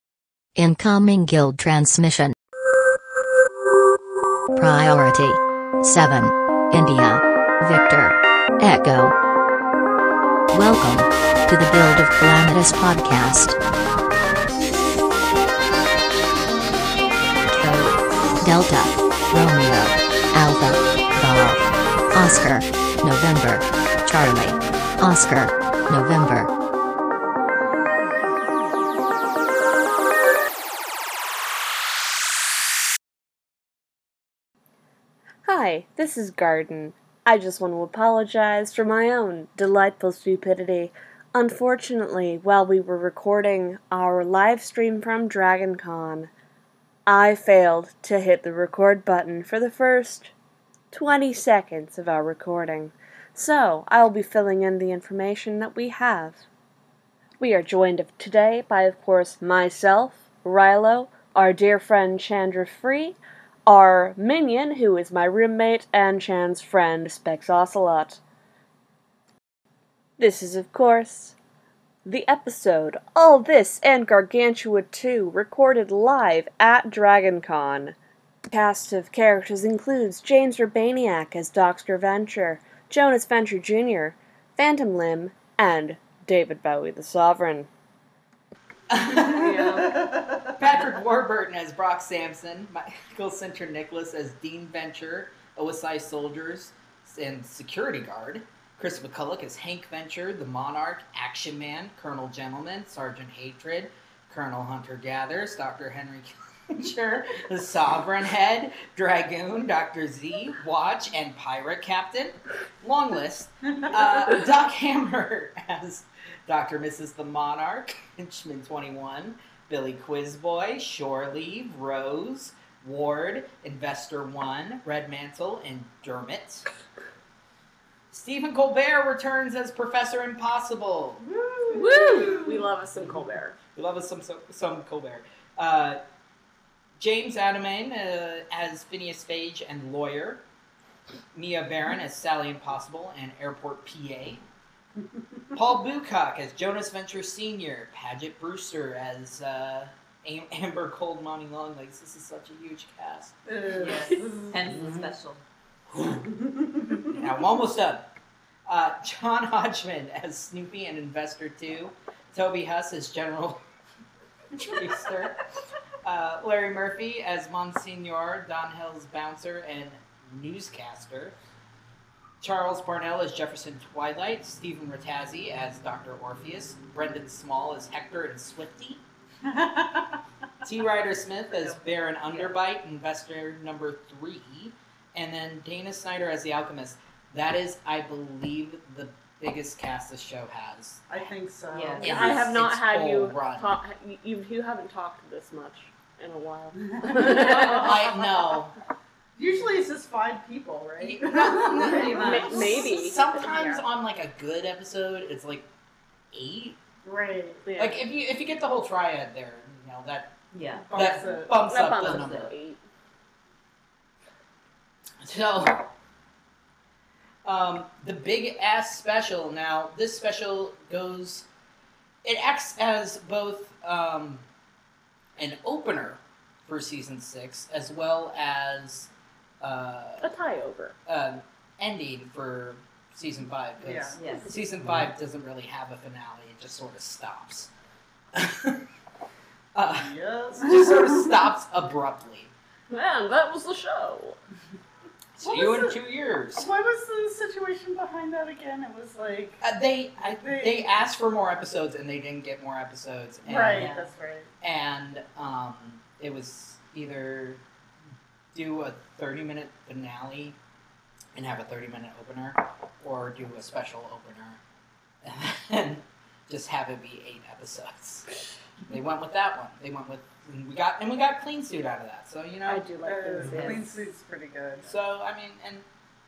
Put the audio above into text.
Incoming guild transmission. Priority 7. India. Victor. Echo. Welcome to the Guild of Calamitous podcast. Code Delta Romeo Alpha Bob Oscar November Charlie Oscar November Hi, this is Garden. I just want to apologize for my own delightful stupidity. Unfortunately, while we were recording our live stream from DragonCon, I failed to hit the record button for the first 20 seconds of our recording. So, I'll be filling in the information that we have. We are joined of- today by, of course, myself, Rilo, our dear friend Chandra Free, our minion, who is my roommate, and Chan's friend, Specs Ocelot. This is, of course, the episode All This and Gargantua 2, recorded live at DragonCon. The cast of characters includes James Urbaniak as Dr. Venture, Jonas Venture Jr., Phantom Limb, and David Bowie the Sovereign. Patrick Warburton as Brock Sampson, Michael Center Nicholas as Dean Venture, OSI Soldiers and Security Guard, Chris McCulloch as Hank Venture, the Monarch, Action Man, Colonel Gentleman, Sergeant Hatred, Colonel Hunter Gathers, Dr. Henry Killinger, the Sovereign Head, Dragoon, Dr. Z, Watch, and Pirate Captain. Long list. Uh, Doc Hammer as Dr. Mrs. the Monarch, Inchman 21, Billy Quizboy, Shore Leave, Rose, Ward, Investor One, Red Mantle, and Dermot. Stephen Colbert returns as Professor Impossible. Woo! We love us some Colbert. We love us some some, some Colbert. Uh, James Adamane uh, as Phineas Phage and lawyer. Mia Barron as Sally Impossible and Airport PA. Paul Bucock as Jonas Venture Sr. Paget Brewster as uh, Am- Amber Cold Monty Longlegs. This is such a huge cast. Mm-hmm. Yes. Hence the special. Now I'm almost done. Uh, John Hodgman as Snoopy and Investor 2. Toby Huss as General Tracer. Uh, Larry Murphy as Monsignor, Don Hill's bouncer and newscaster. Charles Barnell as Jefferson Twilight. Stephen Rattazzi as Dr. Orpheus. Brendan Small as Hector and Swifty. T. Ryder Smith as Baron Underbite, Investor Number 3 and then Dana Snyder as the alchemist. That is, I believe, the biggest cast this show has. I think so. Yes. It I is- have not it's had you all run. talk. You, you haven't talked this much in a while. I know. Usually it's just five people, right? Pretty much. Ma- maybe. Sometimes on like a good episode, it's like eight. Right. Yeah. Like if you if you get the whole triad there, you know that Yeah. Bumps that it. bumps That up bumps the us number. to eight. So, um, the Big Ass Special. Now, this special goes, it acts as both um, an opener for season six as well as uh, A tie over. an ending for season five. 'cause Yeah. Yes. Season five doesn't really have a finale, it just sort of stops. uh, Yes. it just sort of stops abruptly. Man, that was the show. See What you was in it? two years. What was the situation behind that again? It was like. Uh, they I, They- they asked for more episodes and they didn't get more episodes Uh, and, right. yeah. That's right. and um, it was either do a 30 minute finale and have a 30 minute opener or do a special opener and just have it be eight episodes they went with that one they went with and we got and we got clean suit out of that. So you know, I do like Uh, Er, those. yes. Clean suit's pretty good. so I mean, and